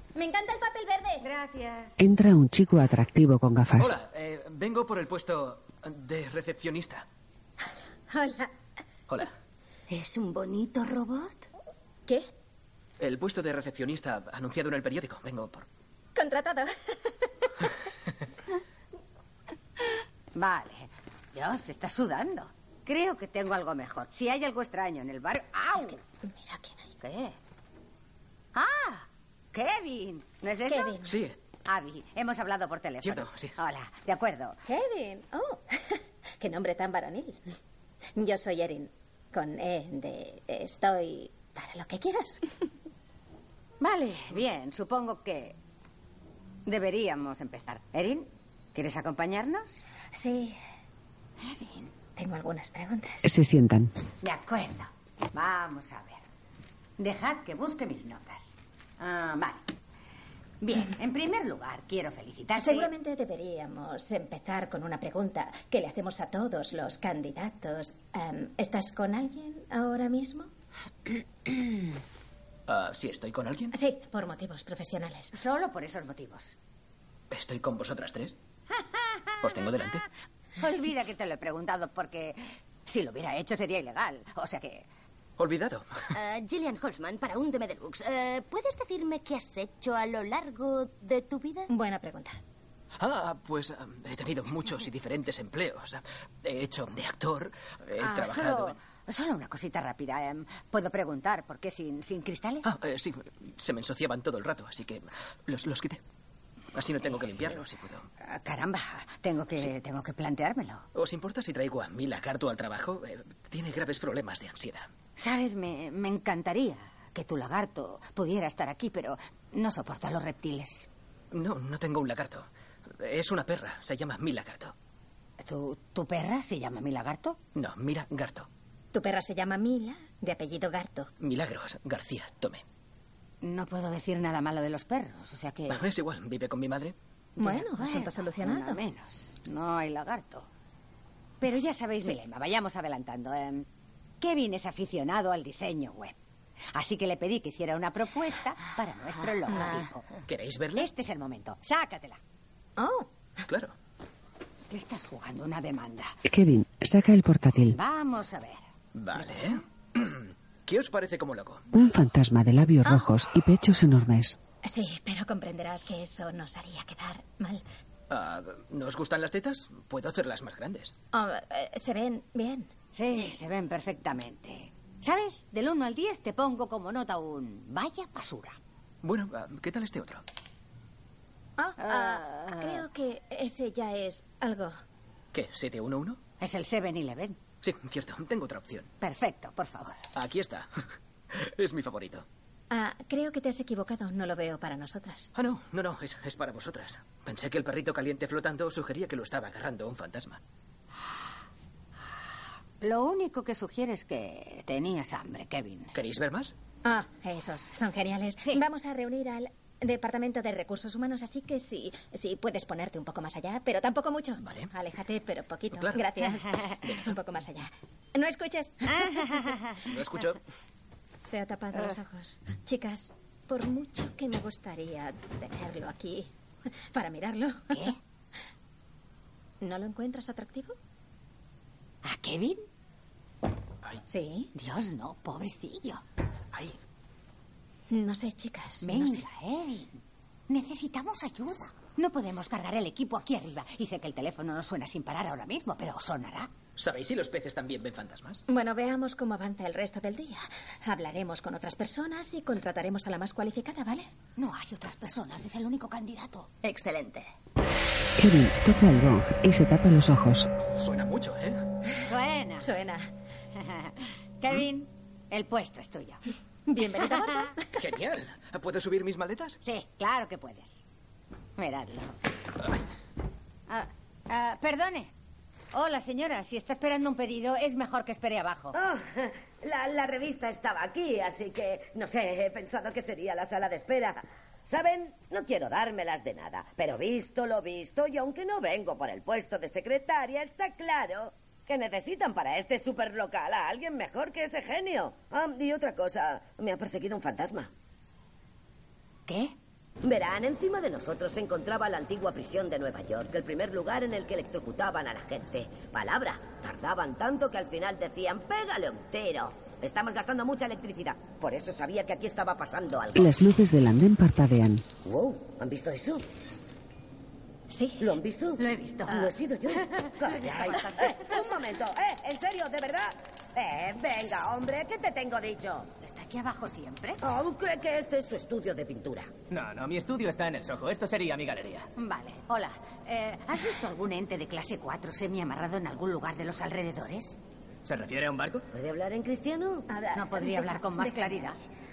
Me encanta el papel verde. Gracias. Entra un chico atractivo con gafas. Hola, eh, vengo por el puesto de recepcionista. Hola. Hola. ¿Es un bonito robot? ¿Qué? El puesto de recepcionista anunciado en el periódico. Vengo por... Contratado. Vale. Dios, está sudando. Creo que tengo algo mejor. Si hay algo extraño en el bar... ¡Au! mira quién hay. ¿Qué? ¡Ah! ¡Kevin! ¿No es eso? Kevin. Sí. Abby, hemos hablado por teléfono. Cierto, sí. Hola, de acuerdo. Kevin. Oh, qué nombre tan varonil. Yo soy Erin, con E de estoy para lo que quieras. Vale, bien, supongo que deberíamos empezar. Erin, ¿quieres acompañarnos? Sí. Erin, tengo algunas preguntas. Se sientan. De acuerdo. Vamos a ver. Dejad que busque mis notas. Ah, vale. Bien, en primer lugar, quiero felicitarte. Seguramente deberíamos empezar con una pregunta que le hacemos a todos los candidatos. Em, ¿Estás con alguien ahora mismo? Ah, ¿Sí estoy con alguien? Sí, por motivos profesionales. Solo por esos motivos. ¿Estoy con vosotras tres? ¿Os tengo delante? Olvida que te lo he preguntado porque si lo hubiera hecho sería ilegal. O sea que... Olvidado. Eh, Gillian Holzman, para un DM Deluxe. Eh, ¿Puedes decirme qué has hecho a lo largo de tu vida? Buena pregunta. Ah, pues ah, he tenido muchos y diferentes empleos. He hecho de actor, he Ah, trabajado... solo, solo una cosita rápida. em, ¿Puedo preguntar por qué sin, sin cristales? Ah, eh, sí, se me ensuciaban todo el rato, así que los, los quité. Así no tengo que limpiarlos si puedo. Ah, Caramba, tengo que, Eh, tengo que planteármelo. ¿Os importa si traigo a Mila Carto al trabajo? Eh, tiene graves problemas de ansiedad. Sabes, me, me encantaría que tu lagarto pudiera estar aquí, pero no soporto a los reptiles. No, no tengo un lagarto. Es una perra, se llama Mila Carto. ¿Tu, tu perra se llama mi lagarto? No, Mira Garto. Tu perra se llama Mila, de apellido Garto. Milagros García, tome. No puedo decir nada malo de los perros, o sea que... Ah, Es igual, vive con mi madre. Bueno, Bueno, asunto una solucionado. menos. No hay lagarto. Pero ya sabéis mi lema, vayamos adelantando. em. Kevin es aficionado al diseño web. Así que le pedí que hiciera una propuesta para Ah. nuestro logotipo. ¿Queréis verla? Este es el momento. Sácatela. Oh, Claro. Te estás jugando una demanda. Kevin saca el portátil. Vamos a ver. Vale. ¿Qué os parece como loco? Un fantasma de labios rojos y pechos enormes. Sí, pero comprenderás que eso nos haría quedar mal. Ah, ¿No os gustan las tetas? Puedo hacerlas más grandes. Oh, eh, se ven bien. Sí, se ven perfectamente. ¿Sabes? Del 1 al 10 te pongo como nota un vaya basura. Bueno, ah, ¿qué tal este otro? Ah, ah, creo que ese ya es algo. ¿Qué? ¿711? Es el 7-Eleven. Sí, cierto. Tengo otra opción. Perfecto, por favor. Aquí está. Es mi favorito. Ah, creo que te has equivocado. No lo veo para nosotras. Ah, no, no, no, es, es para vosotras. Pensé que el perrito caliente flotando sugería que lo estaba agarrando un fantasma. Lo único que sugiere es que tenías hambre, Kevin. ¿Queréis ver más? Ah, esos son geniales. Vamos a reunir al Departamento de Recursos Humanos, así que sí, sí puedes ponerte un poco más allá, pero tampoco mucho. Vale. Aléjate, pero poquito. Claro. Gracias. un poco más allá. No escuches. ¿Lo escucho? Se ha tapado los Ah. ojos. Chicas, por mucho que me gustaría tenerlo aquí para mirarlo. ¿Qué? ¿No lo encuentras atractivo? ¿A Kevin? Sí. Dios, Pues no, pobrecillo. No sé, chicas. Venga, no sé. Erin. Necesitamos ayuda. No podemos cargar el equipo aquí arriba. Y sé que el teléfono no suena sin parar ahora mismo, pero sonará. ¿Sabéis si los peces también ven fantasmas? Bueno, veamos cómo avanza el resto del día. Hablaremos con otras personas y contrataremos a la más cualificada, ¿vale? No hay otras personas, es el único candidato. Excelente. Kevin toca el gong y se tapa los ojos. Suena mucho, ¿eh? Suena. Suena. Kevin, el puesto es tuyo. Bienvenido a Genial. ¿Puedo subir mis maletas? Sí, claro que puedes. Miradlo. Ah, ah, perdone. Hola, señora. Si está esperando un pedido, es mejor que espere abajo. Oh, la, la revista estaba aquí, así que, no sé, he pensado que sería la sala de espera. Saben, no quiero dármelas de nada, pero visto lo visto, y aunque no vengo por el puesto de secretaria, está claro que necesitan para este superlocal a alguien mejor que ese genio. Ah, y otra cosa, me ha perseguido un fantasma. ¿Qué? Verán, encima de nosotros se encontraba la antigua prisión de Nueva York, el primer lugar en el que electrocutaban a la gente. Palabra, tardaban tanto que al final decían, pégale un tiro. Estamos gastando mucha electricidad. Por eso sabía que aquí estaba pasando algo. Las luces del andén parpadean. Wow, ¿han visto eso? Sí. ¿Lo han visto? Lo he visto. No he sido yo. Caray. bastante. Eh, un momento, eh, en serio, de verdad. Eh, venga, hombre, ¿qué te tengo dicho? ¿Está aquí abajo siempre? ¿Aún cree que este es su estudio de pintura? No, no, mi estudio está en el Soho. Esto sería mi galería. Vale, hola. Eh, ¿Has visto algún ente de clase 4 semi-amarrado en algún lugar de los alrededores? ¿Se refiere a un barco? ¿Puede hablar en cristiano? No podría hablar con más claridad.